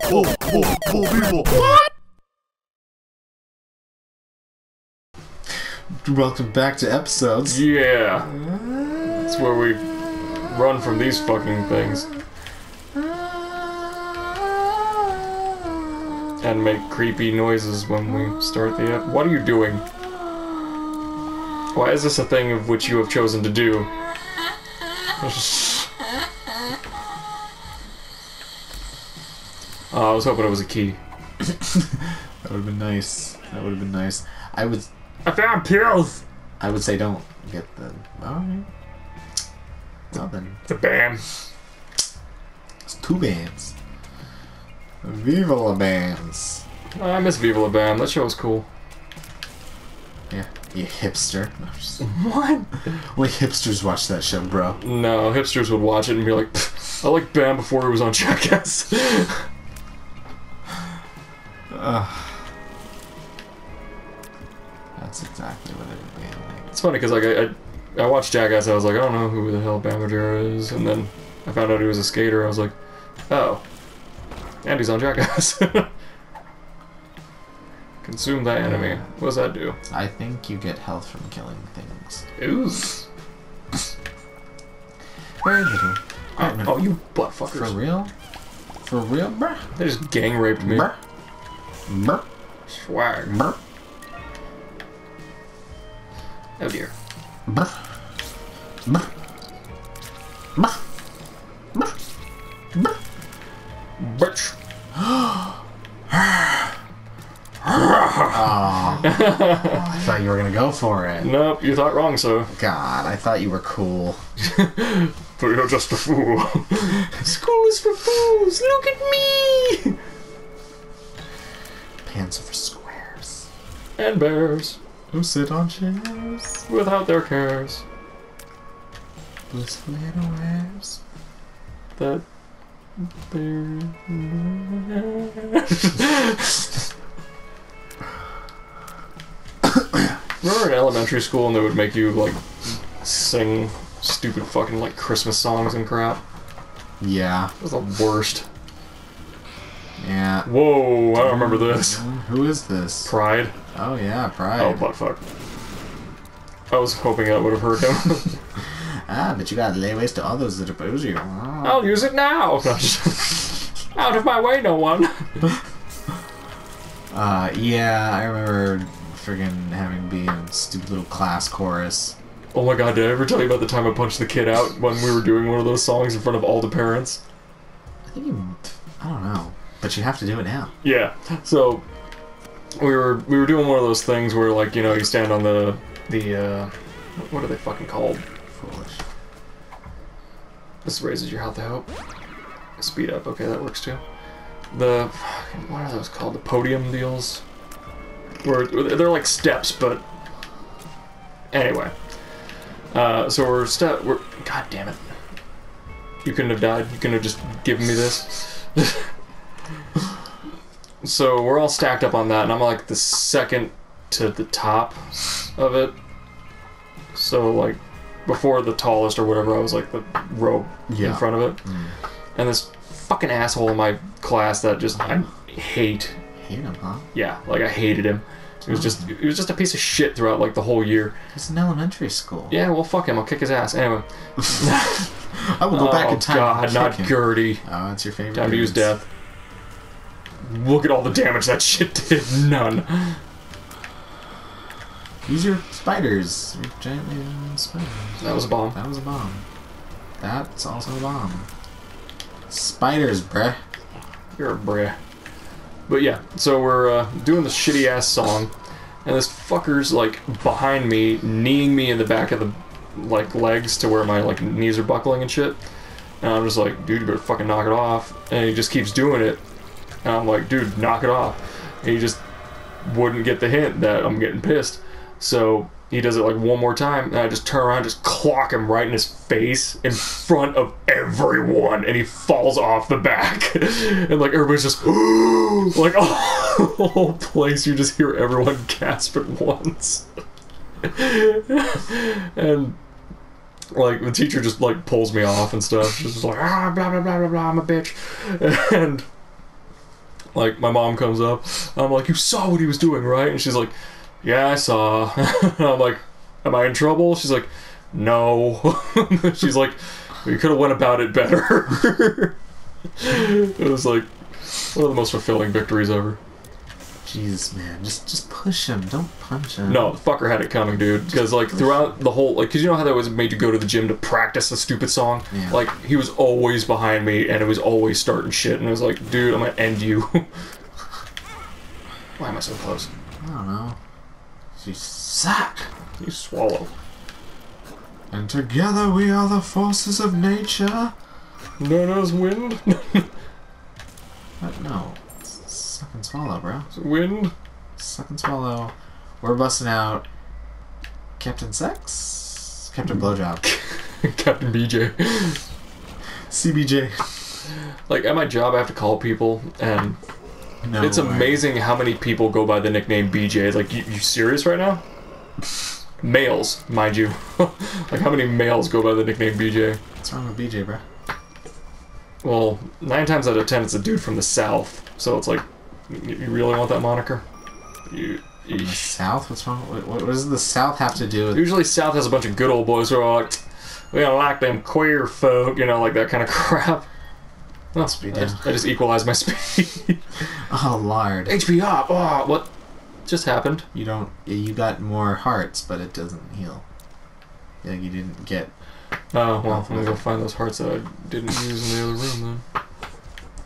more, more, more people. Welcome back to episodes. Yeah. That's where we run from these fucking things. And make creepy noises when we start the ep- What are you doing? Why is this a thing of which you have chosen to do? Oh, I was hoping it was a key. That would have been nice. That would have been nice. I would, I found pills! I would say don't get the. Alright. Well It's a bam. it's two bands. Viva la bands. I miss Viva La Bam. That show was cool. Yeah, you hipster. No, just- What? Only hipsters watch that show, bro. No, hipsters would watch it and be like, I like Bam before he was on Jackass. That's exactly what it would be like. it's funny because like I, I, I watched Jackass. I was like, I don't know who the hell Bam Margera is, and then I found out he was a skater. I was like, oh, and he's on Jackass. Consume that enemy. What does that do? I think you get health from killing things. Ooh. Very little. Oh, oh, you butt fuckers. For real? For real, bruh? They just gang raped me. Bruh? Bruh? Swag. Bruh? Oh dear. Bruh? Bruh? Bruh? Bruh? Bruh? Ah. Bitch. Oh, I thought you were gonna go for it. Nope, you thought wrong, so. God, I thought you were cool. But you're just a fool. School is for fools. Look at me. And bears Who sit on chairs? without their cares. Who split wares? That bear. Remember in elementary school and they would make you like sing stupid fucking like Christmas songs and crap? Yeah, It was the worst. Yeah. Whoa, I don't remember this. Who is this? Pride. Oh yeah, Pride. Oh, butt fuck. I was hoping that would have hurt him. Ah, but you gotta lay waste to others that oppose you. Oh. I'll use it now. Out of my way, no one. Uh, yeah, I remember friggin' having to be in stupid little class chorus. Oh my god, did I ever tell you about the time I punched the kid out when we were doing one of those songs in front of all the parents? I think you, I don't know, but you have to do it now. Yeah. So we were we were doing one of those things where like you know you stand on the the uh, what are they fucking called? Foolish. This raises your health, I hope. Speed up. Okay, that works too. The what are those called? The podium deals. Where they're like steps, but anyway. Uh, so we're step. We're God damn it. You couldn't have died. You couldn't have just given me this. so we're all stacked up on that, and I'm like the second to the top of it. So like before the tallest or whatever, I was like the row Yeah. in front of it. Mm. And this fucking asshole in my class that just I hate. Hate him, huh? Yeah, like I hated him. It was just it was just a piece of shit throughout like the whole year. It's an elementary school. Yeah, well fuck him. I'll kick his ass anyway. I will go back oh in time. god, not him. Gurdy. Oh, it's your favorite. Time to use death. Look at all the damage that shit did. None. Use your spiders. Your giant spiders. That was a bomb. That was a bomb. That's also a bomb. Spiders, bruh. You're a bruh. But yeah, so we're uh, doing this shitty ass song, and this fucker's like behind me, kneeing me in the back of the like legs to where my like knees are buckling and shit. And I'm just like, dude, you better fucking knock it off. And he just keeps doing it. And I'm like, dude, knock it off. And he just wouldn't get the hint that I'm getting pissed. So he does it like one more time, and I just turn around, just clock him right in his face in front of everyone, and he falls off the back. and like everybody's just like, oh, the whole place, you just hear everyone gasp at once. and like the teacher just like pulls me off and stuff. She's just like, ah, blah blah blah blah blah, I'm a bitch. And like my mom comes up. I'm like, you saw what he was doing, right? And she's like, yeah, I saw. I'm like, am I in trouble? She's like, no. she's like, you could have went about it better. it was like one of the most fulfilling victories ever. Jeez, man, just just push him. Don't punch him. No, the fucker had it coming, dude. Because like throughout the whole, like, cause you know how that was made you go to the gym to practice a stupid song. Yeah. Like he was always behind me, and it was always starting shit, and it was like, dude, I'm gonna end you. Why am I so close? I don't know. You suck. You swallow. And together we are the forces of nature. Nana's wind. But no, suck and swallow, bro. wind. Suck and swallow. We're busting out Captain Sex, Captain hmm. Blowjob, Captain BJ. CBJ. Like at my job, I have to call people, and No, it's way. amazing how many people go by the nickname BJ. Like, you, you serious right now? Males, mind you. like how many males go by the nickname BJ? What's wrong with BJ, bro? Well, nine times out of ten, it's a dude from the south. So it's like, you, you really want that moniker? You. South? What's wrong? What, what does the South have to do with? Usually, South has a bunch of good old boys who are like, we don't like them queer folk, you know, like that kind of crap. Must be I just, I just equalized my speed. Oh lord, HP up! Oh, ah, ah, what just happened? you don't. You got more hearts, but it doesn't heal. Yeah, you didn't get. Oh, well, I'm gonna go find those hearts that I didn't use in the other room then.